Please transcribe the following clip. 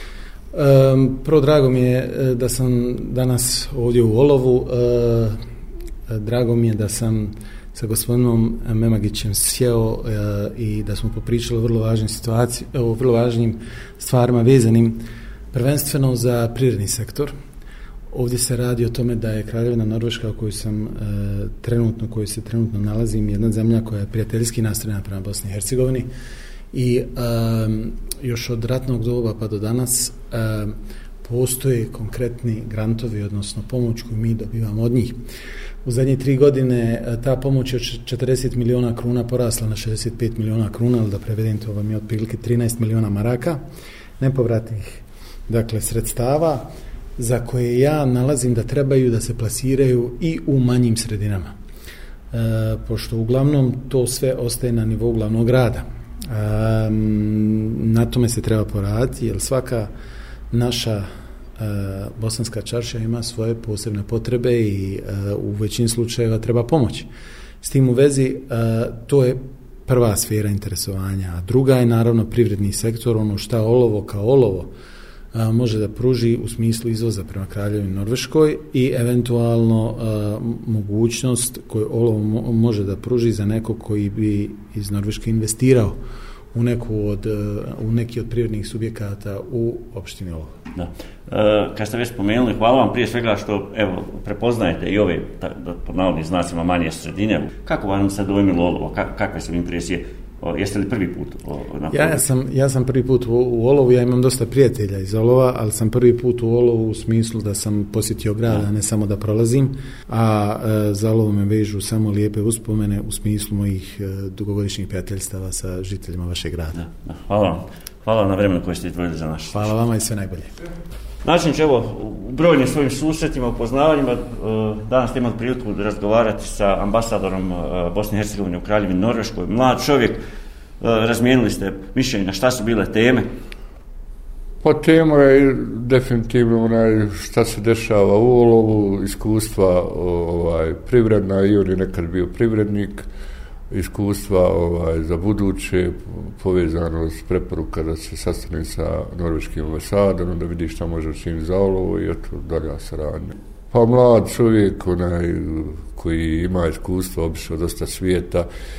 Um, prvo drago mi je da sam danas ovdje u Olovu. Drago mi je da sam sa gospodinom Memagićem sjeo e, i da smo popričali o vrlo važnim situaciji, e, o vrlo važnim stvarima vezanim prvenstveno za prirodni sektor. Ovdje se radi o tome da je Kraljevina Norveška koju kojoj sam e, trenutno, kojoj se trenutno nalazim, jedna zemlja koja je prijateljski nastrojena prema Bosni i Hercegovini i e, još od ratnog doba pa do danas e, postoje konkretni grantovi, odnosno pomoć koju mi dobivamo od njih. U zadnje tri godine e, ta pomoć je 40 miliona kruna porasla na 65 miliona kruna, ali da prevedem to vam je otprilike 13 miliona maraka nepovratnih dakle, sredstava za koje ja nalazim da trebaju da se plasiraju i u manjim sredinama. E, pošto uglavnom to sve ostaje na nivou glavnog grada. E, na tome se treba poraditi, jer svaka naša E, bosanska čaršija ima svoje posebne potrebe i e, u većini slučajeva treba pomoć. S tim u vezi, e, to je prva sfera interesovanja. A druga je naravno privredni sektor, ono šta olovo kao olovo a, može da pruži u smislu izvoza prema Kraljevini Norveškoj i eventualno a, mogućnost koju olovo mo može da pruži za neko koji bi iz Norveške investirao u neku od e, u neki od privrednih subjekata u opštini Olova. Da. E, kad ste već spomenuli, hvala vam prije svega što evo, prepoznajete i ove, da, da, po navodnim znacima, manje sredine. Kako vam se dojmilo Olovo? kakve su impresije? O, jeste li prvi put na ja, ja, sam, ja sam prvi put u, u Olovu, ja imam dosta prijatelja iz Olova, ali sam prvi put u Olovu u smislu da sam posjetio grad, a ne samo da prolazim, a e, za Olovo me vežu samo lijepe uspomene u smislu mojih e, dugogodišnjih prijateljstava sa žiteljima vašeg grada. Da, da. Hvala vam. Hvala na vremenu koje ste izdvojili za naš. Hvala vama i sve najbolje. Znači, evo, u brojnim svojim susretima, upoznavanjima, e, danas ste imali priliku da razgovarati sa ambasadorom e, Bosne i Hercegovine u Kraljevini Norveškoj. Mlad čovjek, e, razmijenili ste mišljenje na šta su bile teme? Pa tema je definitivno onaj šta se dešava u olovu, iskustva ovaj, privredna i on je nekad bio privrednik, iskustva ovaj, za buduće povezano s preporuka da se sastane sa norveškim ambasadom, da vidi šta može učiniti za olovo i eto dalja saradnja. Pa mlad čovjek onaj, koji ima iskustva, obišao dosta svijeta.